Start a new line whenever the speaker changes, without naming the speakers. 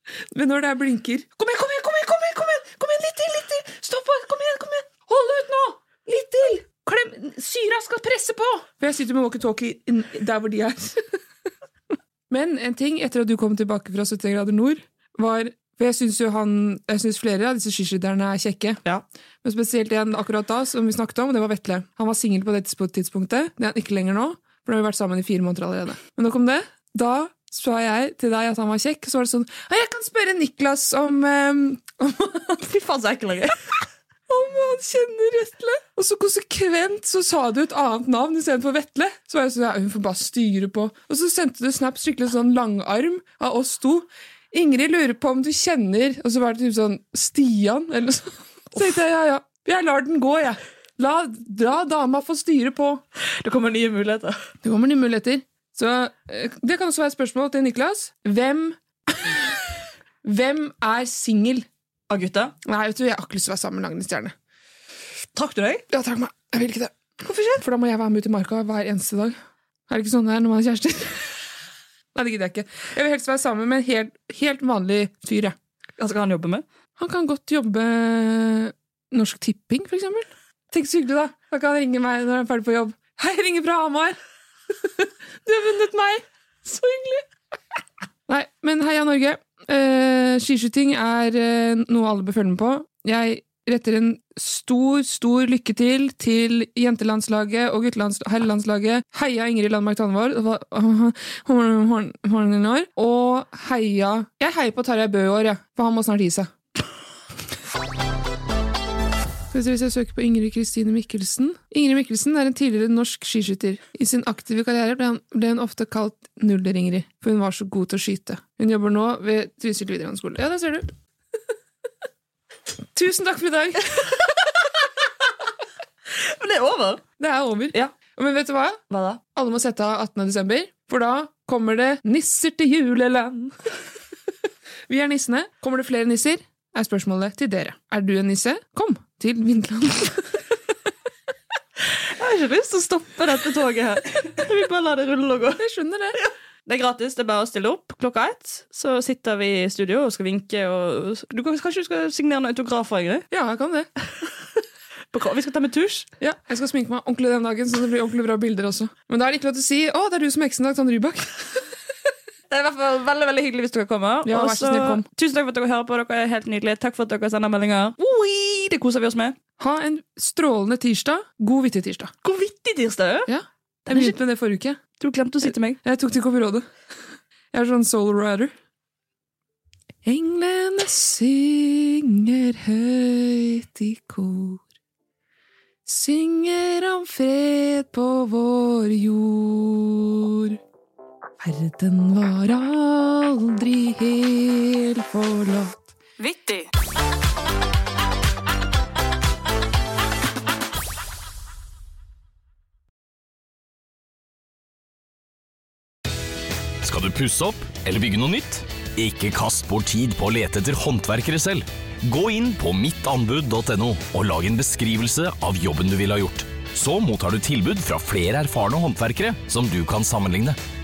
Men når det er blinker Kom igjen, kom igjen, kom igjen! Kom igjen, kom igjen, kom igjen litt til! litt til Stopp! Kom igjen! kom igjen Hold ut nå! Litt til! Klem! Syra skal presse på! For jeg sitter med walkietalkie inn- der hvor de er. Men en ting etter at du kom tilbake fra 70 grader nord, var For jeg syns jo han Jeg synes flere av disse skiskytterne er kjekke. Men spesielt en akkurat da, som vi snakket om, det var Vetle. Han var singel på det tidspo- tidspunktet. Det er han ikke lenger nå, for nå har vi vært sammen i fire måneder allerede. Men nok om det. Da sa jeg til deg at han var kjekk, så var det sånn «Ja, Jeg kan spørre Niklas om, eh, om
Fy faen, så ekkel jeg er.
om han kjenner Vetle. Og så konsekvent så sa du et annet navn istedenfor Vetle. Så var jeg sånn, ja, hun får bare styre på. Og så sendte du snap skikkelig sånn langarm av oss to. Ingrid lurer på om du kjenner Og så var det typ sånn Stian, eller noe sånt. Så tenkte jeg ja, ja. Jeg lar den gå, jeg. La, la dama få styre på.
Det kommer nye muligheter.
Det kommer nye muligheter. Så eh, det kan også være et spørsmål til Niklas. Hvem Hvem er singel?
Ah, gutta,
Nei, vet du, jeg har ikke lyst til å være sammen med Langrennsstjerne.
trakk du deg?
Ja, takk meg. Jeg vil ikke det. Hvorfor ikke? For da må jeg være med ut i marka hver eneste dag. Er det ikke sånn det er når man er kjærester? Nei, det gidder jeg ikke. Jeg vil helst være sammen med en helt, helt vanlig fyr, jeg.
Hva skal han jobbe med?
Han kan godt jobbe eh, Norsk Tipping, for eksempel. Tenk så hyggelig, da. Da kan han ringe meg når han er ferdig på jobb. Hei, jeg ringer fra Hamar! Du har vunnet meg! Så hyggelig! Nei, men heia Norge. Eh, skiskyting er eh, noe alle bør følge med på. Jeg retter en stor, stor lykke til til jentelandslaget og guttelandslaget. Heia Ingrid Landmark Tandvold. Og hva- horn- horn- horn i år. Og heia Jeg heier på Tarjei Bø i år, jeg. For han må snart gi seg. Skal vi se Hvis jeg søker på Ingrid Kristine Mikkelsen Ingrid Mikkelsen er en tidligere norsk skiskytter. I sin aktive karriere ble, han, ble hun ofte kalt Nuller-Ingrid, for hun var så god til å skyte. Hun jobber nå ved Trysil videregående skole. Ja, der ser du. Tusen takk for i dag!
Men det er over.
Det er over.
Ja.
Men vet du hva?
Hva da?
Alle må sette av 18. desember, for da kommer det nisser til juleland. Vi er nissene. Kommer det flere nisser? Er spørsmålet til dere. Er du en nisse? Kom til Vinland.
Jeg har ikke lyst til å stoppe dette toget her. Jeg vil bare la det rulle og gå.
Jeg skjønner det.
Det er gratis, det er bare å stille opp. Klokka ett så sitter vi i studio og skal vinke. Og du kan, kanskje du skal signere noen autografer? Ingrid?
Ja, jeg kan det.
På kra- Vi skal ta med tusj.
Ja, jeg skal sminke meg ordentlig den dagen, så det blir ordentlig bra bilder også. Men da er det ikke lov til å si 'Å, det er du som er heksen i dag, Tanne Rybak'.
Det er i hvert fall veldig veldig hyggelig hvis dere kommer.
Ja,
Og
vær så
så-
snill, kom.
Tusen takk for at dere hører på. Dere er helt nydelige. Takk for at dere sender meldinger. Oi, det koser vi oss med.
Ha en strålende tirsdag. God vittig tirsdag.
Hvor vittig tirsdag er.
Ja. Jeg
Den er
begynte med det forrige uke.
Du glemte å si til meg.
Jeg tok til Copyrådet. Jeg er sånn soul rider. Englene synger høyt i kor. Synger om fred på vår jord. Verden var aldri helt forlatt.
Vittig.
Skal du pusse opp eller bygge noe nytt? Ikke kast bort tid på å lete etter håndverkere selv. Gå inn på mittanbud.no og lag en beskrivelse av jobben du vil ha gjort. Så mottar du tilbud fra flere erfarne håndverkere som du kan sammenligne.